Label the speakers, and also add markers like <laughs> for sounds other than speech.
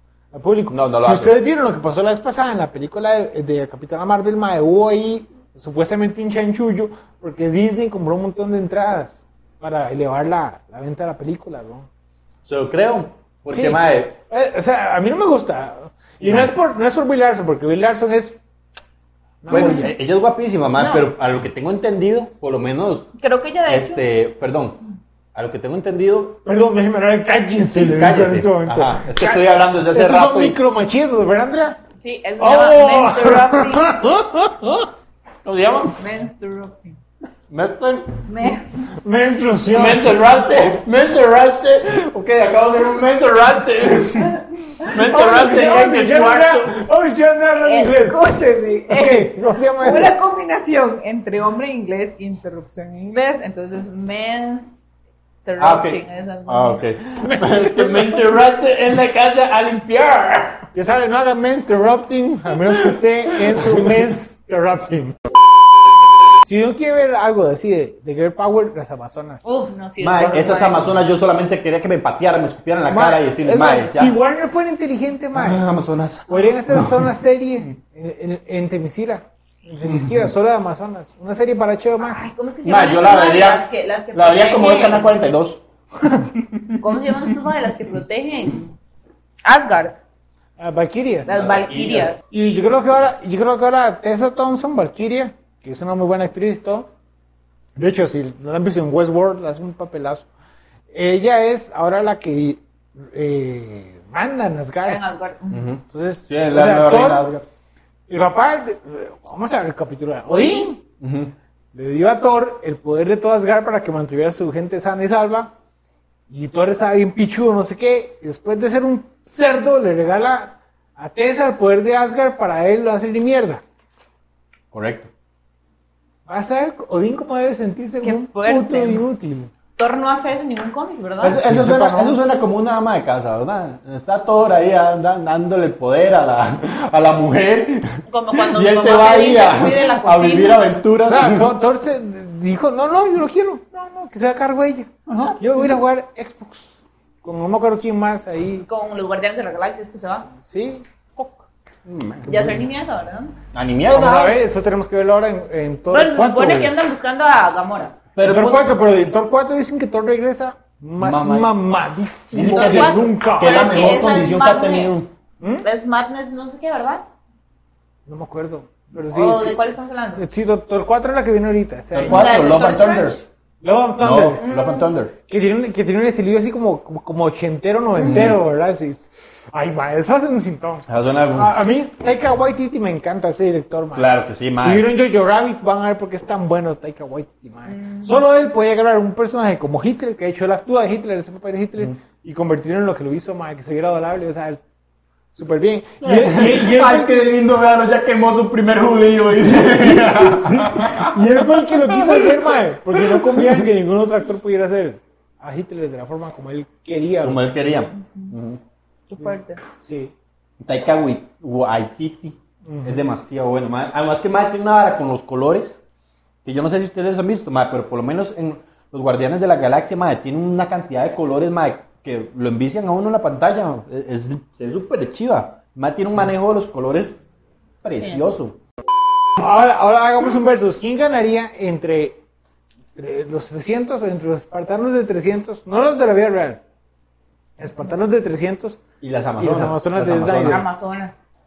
Speaker 1: al público.
Speaker 2: No, no lo
Speaker 1: si
Speaker 2: hace.
Speaker 1: ustedes vieron lo que pasó la vez pasada en la película de, de Capitana Marvel, mae, hubo ahí supuestamente un chanchullo porque Disney compró un montón de entradas para elevar la, la venta de la película, ¿no?
Speaker 2: Se lo creo. Porque,
Speaker 1: Sí.
Speaker 2: mae,
Speaker 1: Eh, o sea, a mí no me gusta. Y no,
Speaker 2: No.
Speaker 1: es por no es por Brie Larson, porque Brie Larson es... una
Speaker 2: bueno,
Speaker 1: joya.
Speaker 2: eh, ella es guapísima, mae,
Speaker 3: No.
Speaker 2: pero a lo que tengo entendido, por lo menos,
Speaker 3: Creo que ya de hecho
Speaker 2: este, perdón, a lo que tengo entendido,
Speaker 1: Perdón, déjeme hablar, cállense.
Speaker 2: Sí,
Speaker 1: le digo
Speaker 2: cállese.
Speaker 1: en este momento.
Speaker 2: Ajá, es que estoy hablando desde hace
Speaker 1: Esos
Speaker 2: rato
Speaker 1: son
Speaker 2: y-
Speaker 1: micromachismos, ¿verdad, Andrea?
Speaker 3: Sí, es
Speaker 1: ¡Oh!
Speaker 3: menstruating.
Speaker 2: <laughs> ¿cómo se llama?
Speaker 1: <laughs>
Speaker 3: Menstruating.
Speaker 2: Me estoy-
Speaker 3: Menstru-
Speaker 1: Menstruación.
Speaker 2: Me encerraste, me encerraste. Ok, acabo de ser un me encerraste. Me encerraste en
Speaker 1: Oye,
Speaker 2: el
Speaker 1: ya
Speaker 2: cuarto.
Speaker 1: Andrea- oye, ya Andrea habla en inglés.
Speaker 3: Escúcheme. eh,
Speaker 1: Ok, ¿cómo se llama
Speaker 3: Una
Speaker 1: eso?
Speaker 3: combinación entre hombre e inglés e interrupción en inglés. Entonces, menstruating.
Speaker 2: Ah, ok.
Speaker 3: esas
Speaker 2: Ah, ok. Es que me encerraste en la casa a limpiar.
Speaker 1: Ya saben, no hagan menstruating, a menos que esté
Speaker 2: <laughs>
Speaker 1: en su menstruating. Si uno quiere ver algo de así de, de Girl Power, las Amazonas.
Speaker 3: Uf, no, sí.
Speaker 2: Mae,
Speaker 3: es
Speaker 2: esas
Speaker 3: bueno.
Speaker 2: amazonas yo solamente quería que me patearan, me escupieran la
Speaker 1: Ma,
Speaker 2: cara y decirles,
Speaker 1: es más,
Speaker 2: mae, ya.
Speaker 1: si Warner fuera inteligente,
Speaker 2: Ah,
Speaker 1: man,
Speaker 2: Amazonas.
Speaker 1: podrían hacer una serie en, en, en Temisira. En Temisquira, solo de Amazonas. Una serie para Cheo Max.
Speaker 3: Ay, ¿Cómo es que se
Speaker 2: Mae,
Speaker 3: llaman
Speaker 2: yo
Speaker 3: esas
Speaker 2: la
Speaker 3: madres?
Speaker 2: vería,
Speaker 3: Las que- las que
Speaker 2: la vería como de
Speaker 3: protegen-
Speaker 2: Canal 42.
Speaker 3: ¿Cómo se llaman esas madres? Las que protegen Asgard,
Speaker 1: Valkyrias.
Speaker 3: las Valkyrias.
Speaker 1: Y yo creo que ahora, yo creo que ahora Tessa Thompson, Valkyria, que es una muy buena actriz y todo. De hecho, si no la han visto en Westworld, hace un papelazo. Ella es ahora la que eh, manda en
Speaker 3: En
Speaker 1: Asgard.
Speaker 3: Asgard.
Speaker 2: Ujú.
Speaker 1: Entonces,
Speaker 2: Sí, es
Speaker 1: o
Speaker 2: la
Speaker 1: sea,
Speaker 2: nueva
Speaker 1: Thor-
Speaker 2: reina Asgard.
Speaker 1: el papá, de- vamos a recapitular. Odín
Speaker 2: Ujú.
Speaker 1: le dio a Thor el poder de todo Asgard para que mantuviera a su gente sana y salva. Y Thor estaba bien pichudo, no sé qué. Y después de ser un cerdo, le regala a Tessa el poder de Asgard para él lo hacer de mierda.
Speaker 2: Correcto.
Speaker 1: Vas a ver, Odín, cómo debe sentirse
Speaker 3: Qué
Speaker 1: como un
Speaker 3: fuerte.
Speaker 1: puto inútil.
Speaker 3: Thor no hace eso en ningún cómic, ¿verdad?
Speaker 2: Eso, eso
Speaker 1: Que sepa,
Speaker 2: suena,
Speaker 1: ¿no?
Speaker 2: eso suena como una ama de casa, ¿verdad? Está Thor ahí anda- dándole el poder a la, a la mujer.
Speaker 3: Como cuando
Speaker 2: y
Speaker 3: mi
Speaker 2: él
Speaker 3: mamá
Speaker 2: se va
Speaker 3: me
Speaker 2: ahí
Speaker 3: dice,
Speaker 2: a,
Speaker 3: "Cuide la
Speaker 2: a
Speaker 3: cocina".
Speaker 2: vivir
Speaker 1: O
Speaker 2: aventuras.
Speaker 1: sea, Thor, Thor se dijo, no, no, yo no quiero. No, no, que se va a cargo ella.
Speaker 2: Ajá.
Speaker 1: Yo voy a ir a jugar Xbox. Con no me acuerdo quién más ahí.
Speaker 3: Con los Guardianes de la Galaxia, es que se va.
Speaker 1: Sí.
Speaker 2: Mm,
Speaker 3: Ya ser ni mierda, ¿verdad?
Speaker 2: Ni
Speaker 1: Vamos
Speaker 2: mierda.
Speaker 1: a ver, eso tenemos que verlo ahora en, en Thor.
Speaker 3: Bueno, se
Speaker 1: cuatro,
Speaker 3: supone
Speaker 1: güey.
Speaker 3: que andan buscando a Gamora.
Speaker 2: Pero pues,
Speaker 1: Thor
Speaker 2: pon-
Speaker 1: 4, pero de Thor 4 dicen que Thor regresa más
Speaker 2: Mamá.
Speaker 1: mamadísimo
Speaker 2: Dicen que
Speaker 1: que
Speaker 2: sí.
Speaker 1: nunca.
Speaker 2: que es la
Speaker 3: Pero es que
Speaker 2: mejor
Speaker 3: esa es
Speaker 2: condición que ha
Speaker 3: madre.
Speaker 2: tenido.
Speaker 1: ¿Mm?
Speaker 3: Es Madness, no sé qué, ¿verdad?
Speaker 1: No me acuerdo. Pero sí,
Speaker 3: ¿O
Speaker 1: sí.
Speaker 3: Oh, de cuál estás hablando?
Speaker 1: Sí, Doctor 4 es la que viene ahorita. ese
Speaker 2: Thor
Speaker 1: año.
Speaker 3: cuatro.
Speaker 2: 4,
Speaker 3: de
Speaker 2: Love
Speaker 3: Doctor
Speaker 2: and Thunder.
Speaker 3: Strange?
Speaker 1: Love and Thunder.
Speaker 2: No, Love and
Speaker 3: Mm.
Speaker 2: Thunder.
Speaker 1: Que tiene, un- que tiene un estilillo así como, como, como ochentero,
Speaker 2: Mm.
Speaker 1: noventero, ¿verdad? Sí. Ay, ma, eso hace un sintoma.
Speaker 2: Esas son algunas.
Speaker 1: A, a mí, Taika Waititi me encanta ese director, man.
Speaker 2: Claro que sí,
Speaker 1: Si
Speaker 2: madre.
Speaker 1: vieron Jojo Rabbit, van a ver por qué es tan bueno Taika Waititi, man. Solo él podía grabar un personaje como Hitler, que de hecho él actúa de Hitler, ese papel de Hitler, y convertirlo en lo que lo hizo, man, que se viera adorable, o sea, él- súper bien. Y, él- y él- y él-
Speaker 2: <laughs> Ay, qué lindo, vean, ya quemó su primer judío. dice.
Speaker 1: Y él fue el que lo quiso hacer, mae, porque no confiaba en que ningún otro actor pudiera hacer a Hitler de la forma como él quería.
Speaker 2: Como él quería.
Speaker 3: Qué fuerte.
Speaker 1: Sí.
Speaker 2: Taika Wai- Waititi es demasiado bueno. madre. Además que madre tiene una vara con los colores, que yo no sé si ustedes han visto, madre, pero por lo menos en Los Guardianes de la Galaxia, madre, tiene una cantidad de colores, madre, que lo envician a uno en la pantalla. E-, Es es- se ve súper chiva. Madre tiene un manejo de los colores precioso.
Speaker 1: Ahora, ahora hagamos un versus. ¿Quién ganaría entre, entre los 300, entre los espartanos de 300, no los de la vida real, espartanos de 300?
Speaker 2: Y las
Speaker 1: las
Speaker 2: Amazonas.
Speaker 1: Amazonas de Snyder.
Speaker 2: Amazonas.
Speaker 3: Amazonas.